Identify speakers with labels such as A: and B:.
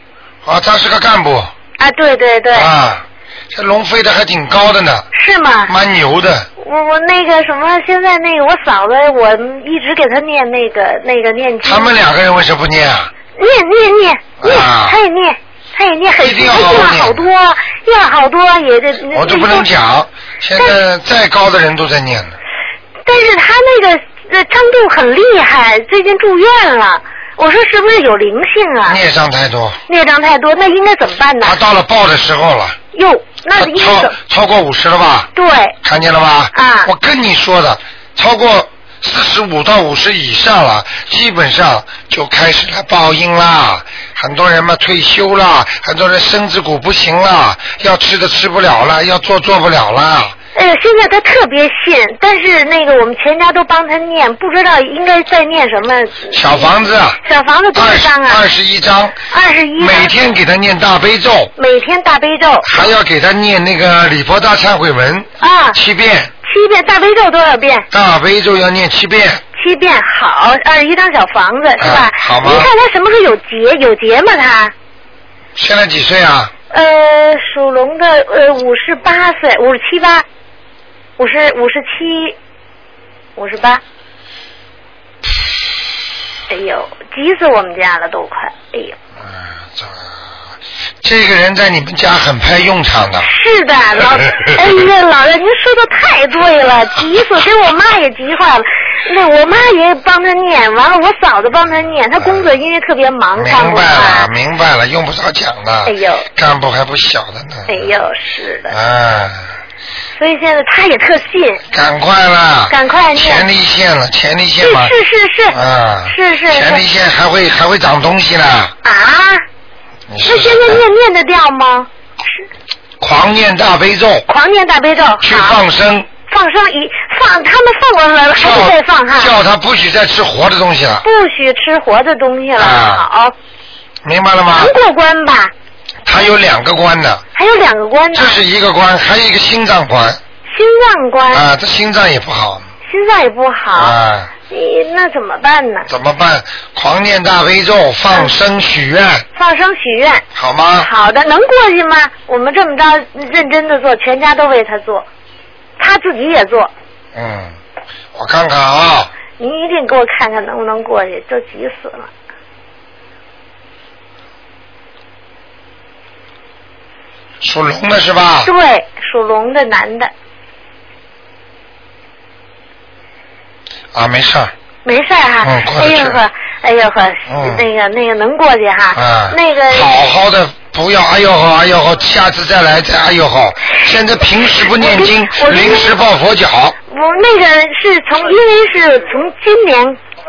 A: 啊，他是个干部
B: 啊，对对对，
A: 啊，这龙飞的还挺高的 呢，
B: 是吗？
A: 蛮牛的，
B: 我我那个什么，现在那个我嫂子，我一直给她念那个那个念经。
A: 他们两个人为什么不念啊？
B: 念念念念，
A: 啊
B: 他也念，他也念很
A: 一定要
B: 他
A: 好好
B: 念
A: 念
B: 好多，念好多也得。
A: 我都不能
B: 嗯
A: 讲，现在再高的人都在念呢，
B: 但是他那个呃张度很厉害，最近住院了。我说是不是有灵性啊？
A: 孽障太多，
B: 孽障太多，那应该怎么办呢？
A: 他到了报的时候了，
B: 哟，那应该怎
A: 超超
B: 么？
A: 过五十了吧？
B: 对，
A: 看见了吧？啊！我跟你说的，超过四十五到五十以上了，基本上就开始来报应啦。很多人嘛退休啦，很多人身子骨不行啦，要吃的吃不了了，要做做不了啦。
B: 呃，现在他特别信，但是那个我们全家都帮他念，不知道应该再念什么。
A: 小房子啊
B: 小房子多少张啊？
A: 二十一章，
B: 二十一。
A: 每天给他念大悲咒，
B: 每天大悲咒。
A: 还要给他念那个礼佛大忏悔文
B: 啊，
A: 七遍，
B: 七遍大悲咒多少遍？
A: 大悲咒要念七遍，
B: 七遍好，二十一张小房子是
A: 啊
B: 吧？
A: 好吗
B: 您看他什么时候有劫？有劫吗？他
A: 现在几岁啊？
B: 呃，属龙的呃五十八岁，五十七八，五十五十七，五十八。哎呦，急死我们家了，都快！哎呦，
A: 这个人在你们家很派用场的。
B: 是的，老， 哎呀，老人，您说的太对了，急死，给我妈也急坏了。那我妈也帮他念，完了我嫂子帮他念，他工作因为特别忙，看
A: 哎明
B: 不
A: 白
B: 来。
A: 了，啊明白了，用不着讲了。
B: 哎呦
A: 干部还不小的呢。
B: 哎呦，是的，
A: 啊，
B: 所以现在他也特信。
A: 赶快啦！
B: 赶快念
A: 前列腺了，前列腺
B: 是
A: 嘛。
B: 是是是，
A: 啊。
B: 是是
A: 前列腺还会还会长东西呢，
B: 啊？
A: 你啊
B: 那现在念念得掉吗？
A: 狂念大悲咒，
B: 狂念大悲咒，
A: 去放生，
B: 放生一放，他们放过了，还得再放哈。
A: 叫他不许再吃活的东西了，
B: 不许吃活的东西了。哦
A: 啊
B: 好，
A: 明白了吗？
B: 能过关吧？
A: 他有两个关呢，
B: 还有两个关呢
A: 这，是一个关，还有一个心脏关
B: 心脏关，
A: 啊，他心脏也不好
B: 心脏也不好，
A: 啊，
B: 咦那怎么办呢？
A: 怎么办？狂念大悲咒，放生许愿，
B: 放生许愿。
A: 好吗？
B: 好的，能过去吗？我们这么着认真的做，全家都为他做，他自己也做。
A: 嗯，我看看啊，
B: 您一定给我看看能不能过去，都急死了。
A: 属龙的是吧？
B: 对，属龙的男的，
A: 啊，没事儿。
B: 没事儿哈，
A: 嗯过得
B: 哎
A: 去
B: 呦呵，哎呦呵，
A: 嗯
B: 那个那个能过去哈，
A: 啊
B: 那个
A: 好好的，不要哎呦好哎呦好，下次再来再哎呦好。现在平时不念经
B: 我，跟
A: 临时抱佛脚。
B: 我那个是从，因为是从今年，